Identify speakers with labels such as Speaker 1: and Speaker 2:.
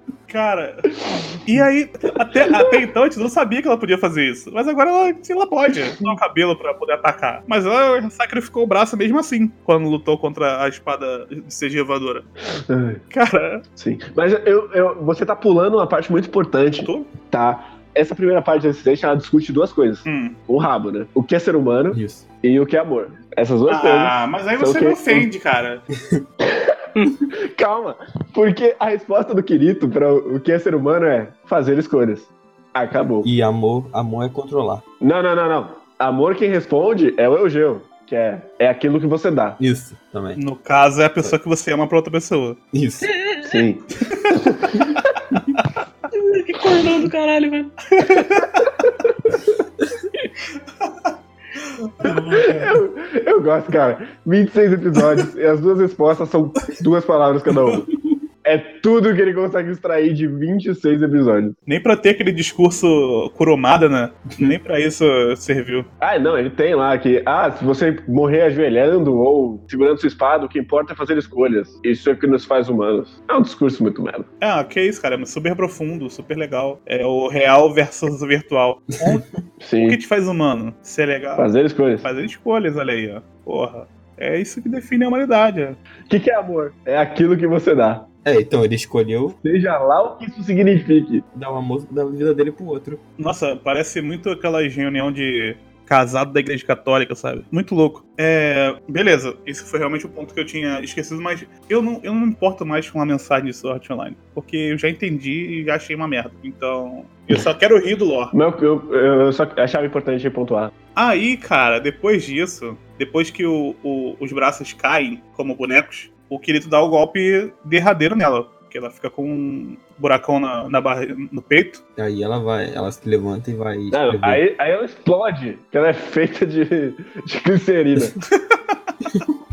Speaker 1: cara. E aí, até, até então a gente não sabia que ela podia fazer isso. Mas agora ela, ela pode dar o cabelo pra poder atacar. Mas ela sacrificou o braço mesmo assim, quando lutou contra a espada de CG voadora.
Speaker 2: Ai,
Speaker 1: Cara,
Speaker 2: Sim. Mas eu, eu- você tá pulando uma parte muito importante,
Speaker 1: tô
Speaker 2: tá? Essa primeira parte do incidente, ela discute duas coisas.
Speaker 1: Hum.
Speaker 2: O rabo, né? O que é ser humano
Speaker 3: Isso.
Speaker 2: e o que é amor. Essas duas coisas.
Speaker 1: Ah, mas aí
Speaker 2: Só
Speaker 1: você
Speaker 2: que-
Speaker 1: me ofende, cara.
Speaker 2: Calma, porque a resposta do Kirito para o que é ser humano é fazer escolhas. Acabou.
Speaker 3: E amor, amor é controlar.
Speaker 2: Não, não, não, não. Amor quem responde é o Eugeu, que é, é aquilo que você dá.
Speaker 3: Isso também.
Speaker 1: No caso, é a pessoa que você ama pra outra pessoa.
Speaker 3: Isso.
Speaker 2: Sim.
Speaker 4: Que cordão do caralho, velho.
Speaker 2: Eu, eu gosto, cara. 26 episódios e as duas respostas são duas palavras cada uma. É tudo que ele consegue extrair de 26 episódios.
Speaker 1: Nem pra ter aquele discurso curumada, né? Nem pra isso serviu.
Speaker 2: Ah, não, ele tem lá que, ah, se você morrer ajoelhando ou segurando sua espada, o que importa é fazer escolhas. Isso é o que nos faz humanos. É um discurso muito merda.
Speaker 1: Ah, que isso, cara. mas Super profundo, super legal. É o real versus o virtual. O que
Speaker 2: Sim,
Speaker 1: te faz humano? Ser legal.
Speaker 2: fazer escolhas.
Speaker 1: Fazer escolhas, olha aí, ó. Porra. É isso que define a humanidade. ó.
Speaker 2: O que, que é amor? É aquilo que você dá.
Speaker 3: É, então ele escolheu
Speaker 2: Seja lá o que isso signifique.
Speaker 3: dar o amor da vida dele pro outro.
Speaker 1: Nossa, parece muito aquela reunião de casado da igreja católica, sabe? Muito louco. É. Beleza, esse foi realmente o ponto que eu tinha esquecido, mas eu não, eu não me importo mais com a mensagem de Sword Art Online. Porque eu já entendi e já achei uma merda. Então. Eu só quero rir do lore.
Speaker 2: Mas eu, eu- eu só achava importante pontuar.
Speaker 1: Aí, cara, depois disso, depois que o- o- os braços caem como bonecos, o Kirito dá o golpe derradeiro nela. Porque ela fica com um buracão na, na barri- no peito.
Speaker 3: Aí ela vai, ela se levanta e vai.
Speaker 2: Não,
Speaker 3: escrever.
Speaker 2: aí, aí ela explode, que ela é feita de, de glicerina.